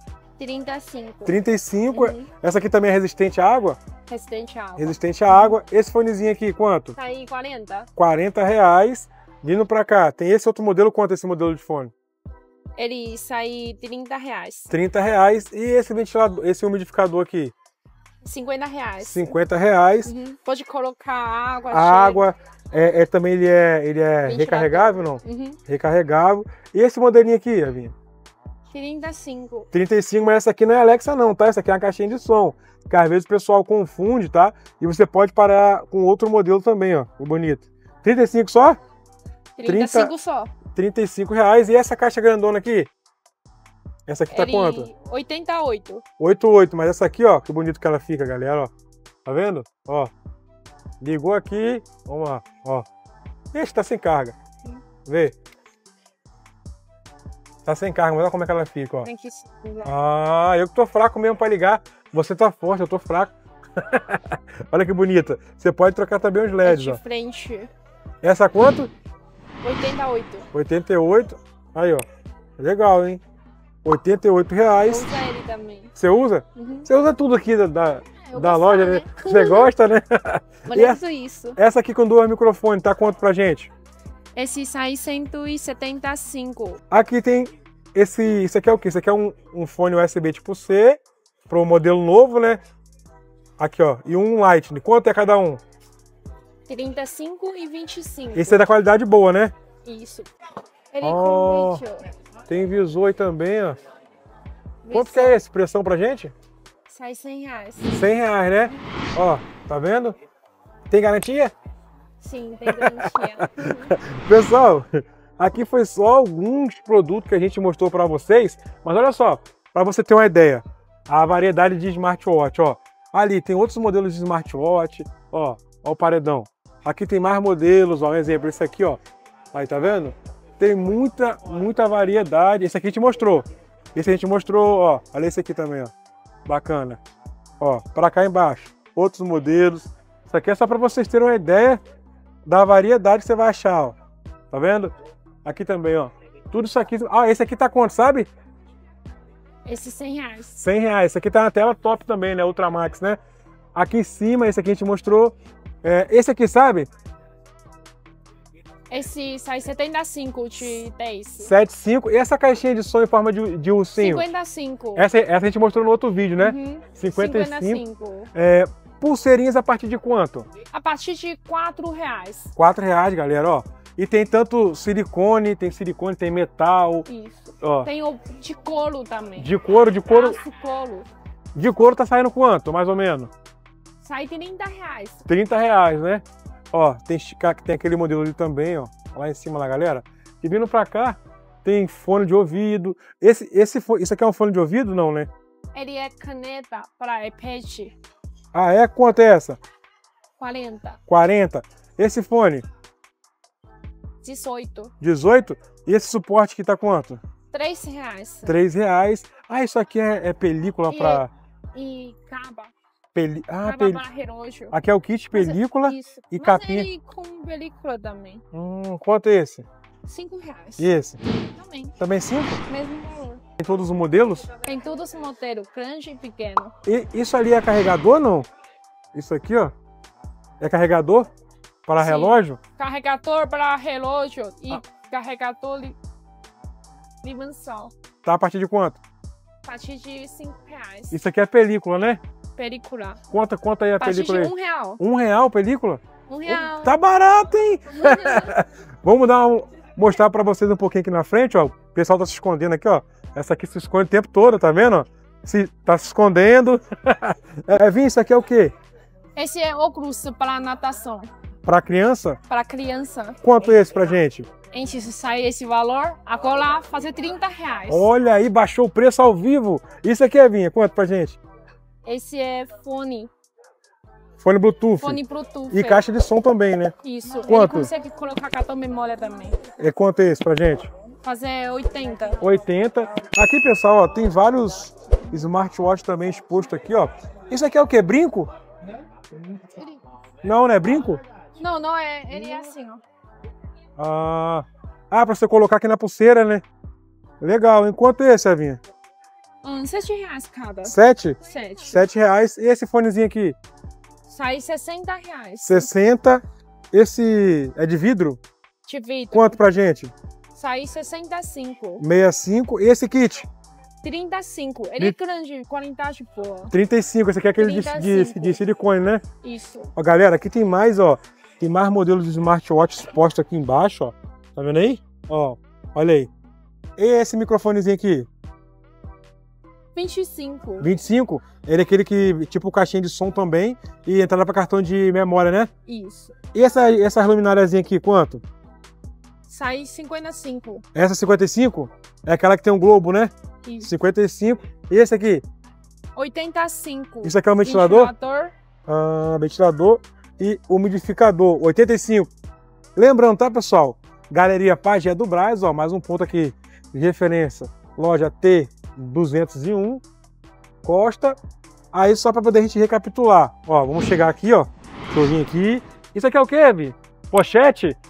35. 35, Uhum. essa aqui também é resistente à água? Resistente à água. Resistente à água. Esse fonezinho aqui, quanto? Tá aí 40. 40 reais. Vindo pra cá, tem esse outro modelo, quanto é esse modelo de fone? Ele sai 30 reais. 30 reais. E esse ventilador, esse umidificador aqui? 50 reais. 50 reais. Uhum. Pode colocar água. A água é, é também ele é, ele é recarregável, não? Uhum. Recarregável. E esse modelinho aqui, Avinha? 35. 35, mas essa aqui não é Alexa não, tá? Essa aqui é uma caixinha de som. Que às vezes o pessoal confunde, tá? E você pode parar com outro modelo também, ó. O bonito. 35 só? 35 só. 35 reais. E essa caixa grandona aqui? Essa aqui tá Ele- quanto? 88. 88, mas essa aqui, ó, que bonito que ela fica, galera, ó. Tá vendo? Ó. Ligou aqui, vamos lá, ó. Ixi, tá sem carga. Vê. Tá sem carga, mas olha como é que ela fica, ó. Tem que Ah, eu que tô fraco mesmo pra ligar. Você tá forte, eu tô fraco. olha que bonita. Você pode trocar também os é LEDs, de ó. frente. Essa quanto? 88. 88. Aí, ó. Legal, hein? 88 Vou reais. usar ele também. Você usa? Uhum. Você usa tudo aqui da, da, Eu da loja, né? Você gosta, né? Eu essa- uso isso. Essa aqui com dois microfones, tá quanto pra gente? Esse sai 175. Aqui tem esse. Isso aqui é o quê? Isso aqui é um, um fone USB tipo C, pro modelo novo, né? Aqui, ó. E um Lightning. Quanto é cada um? 35 e 25. Esse é da qualidade boa, né? Isso. Ele Oh. Tem visor aí também, ó. Quanto que é esse? Pressão pra gente? Sai 100 reais. 100 reais, né? Ó, tá vendo? Tem garantia? Sim, tem garantia. Pessoal, aqui foi só alguns produtos que a gente mostrou para vocês, mas olha só, para você ter uma ideia, a variedade de smartwatch, ó. Ali tem outros modelos de smartwatch, ó, ó o paredão. Aqui tem mais modelos, ó, um exemplo, esse aqui, ó. Aí, tá vendo? Tem muita, muita variedade. Esse aqui a gente mostrou. Esse a gente mostrou, ó. Olha esse aqui também, ó. Bacana. Ó, para cá embaixo, outros modelos. Isso aqui é só para vocês terem uma ideia da variedade que você vai achar, ó. Tá vendo? Aqui também, ó. Tudo isso aqui. Ah, esse aqui tá quanto, sabe? Esse 100 reais. 100 reais. Esse aqui tá na tela top também, né? Ultramax, né? Aqui em cima, esse aqui a gente mostrou. É, esse aqui, sabe? Esse sai 75 de 10. 75. E essa caixinha de som em forma de, de ursinho? 55. Essa, essa a gente mostrou no outro vídeo, né? Uhum. 55. 55. É, pulseirinhas a partir de quanto? A partir de 4 reais. 4 reais, galera, ó. E tem tanto silicone, tem silicone, tem metal, Isso. ó. Tem o de couro também. De couro, de couro. Aço couro. De couro tá saindo quanto, mais ou menos? Sai 30 reais. 30 reais, né? Ó, tem, estica- tem aquele modelo ali também, ó. Lá em cima lá, galera. E vindo pra cá, tem fone de ouvido. Esse, esse, isso aqui é um fone de ouvido, não, né? Ele é caneta para iPad. Ah, é? Quanto é essa? 40. 40. Esse fone, 18. 18. E esse suporte que tá quanto? 3 reais. 3 reais. Ah, isso aqui é, é película pra. E caba. Peli... Ah, peli... Aqui é o kit Mas- película. Isso. e Mas capinha. ele com película também. Hum, quanto é esse? 5 reais. E esse? Também. Também 5? Mesmo valor. Tem todos os modelos? Tem todos os modelos, grande e pequeno. E isso ali é carregador não? Isso aqui, ó. É carregador para Sim. relógio? Carregador para relógio e Ah. carregador li... dimensão. Tá a partir de quanto? A partir de 5 reais. Isso aqui é película, né? Película. Quanto, quanto aí a A película aí? um real. Um real película? Um real. Tá barato, hein? Vamos dar um, mostrar pra vocês um pouquinho aqui na frente, ó. O pessoal tá se escondendo aqui, ó. Essa aqui se esconde o tempo todo, tá vendo? Se, tá se escondendo. é, Vim, isso aqui é o quê? Esse é óculos para natação. Pra criança? Para criança. Quanto é esse pra gente? Antes de sair esse valor, agora fazer 30 reais. Olha aí, baixou o preço ao vivo. Isso aqui é Vinha, quanto pra gente? Esse é fone. Fone Bluetooth. Fone Bluetooth. E caixa de som também, né? Isso. Quanto? Ele consegue colocar cartão memória também. É quanto é esse pra gente? Fazer 80. 80. Aqui, pessoal, ó, tem vários smartwatch também exposto aqui, ó. Isso aqui é o quê? Brinco? Não, não é brinco? Não, não é. Ele é assim, ó. Ah, ah pra você colocar aqui na pulseira, né? Legal. Em quanto é esse, Evinha? Hum, 7 reais cada. Sete? 7. Sete reais. E esse fonezinho aqui? Sai 60 reais. 60. Esse é de vidro? De vidro. Quanto pra gente? Sai 65. 65. E esse kit? 35. Ele é grande, qualidade boa. 35. Esse aqui é aquele de, de, 35. de silicone, né? Isso. Ó, galera, aqui tem mais, ó. Tem mais modelos de smartwatch expostos aqui embaixo, ó. Tá vendo aí? Ó, olha aí. E esse microfonezinho aqui? 25. 25? Ele é aquele que, tipo, caixinha de som também e entrada para cartão de memória, né? Isso. E essa, essa lumináriazinha aqui, quanto? Sai 55. Essa 55? É aquela que tem um globo, né? Isso. 55. E esse aqui? 85. Isso aqui é um ventilador? Ventilador. Ah, ventilador e umidificador, 85. Lembrando, tá, pessoal? Galeria Paz é do Braz, ó, mais um ponto aqui de referência. Loja T201, Costa. Aí só para poder a gente recapitular. Ó, vamos chegar aqui, ó. Deixa eu vir aqui. Isso aqui é o quê, Vi? Pochete?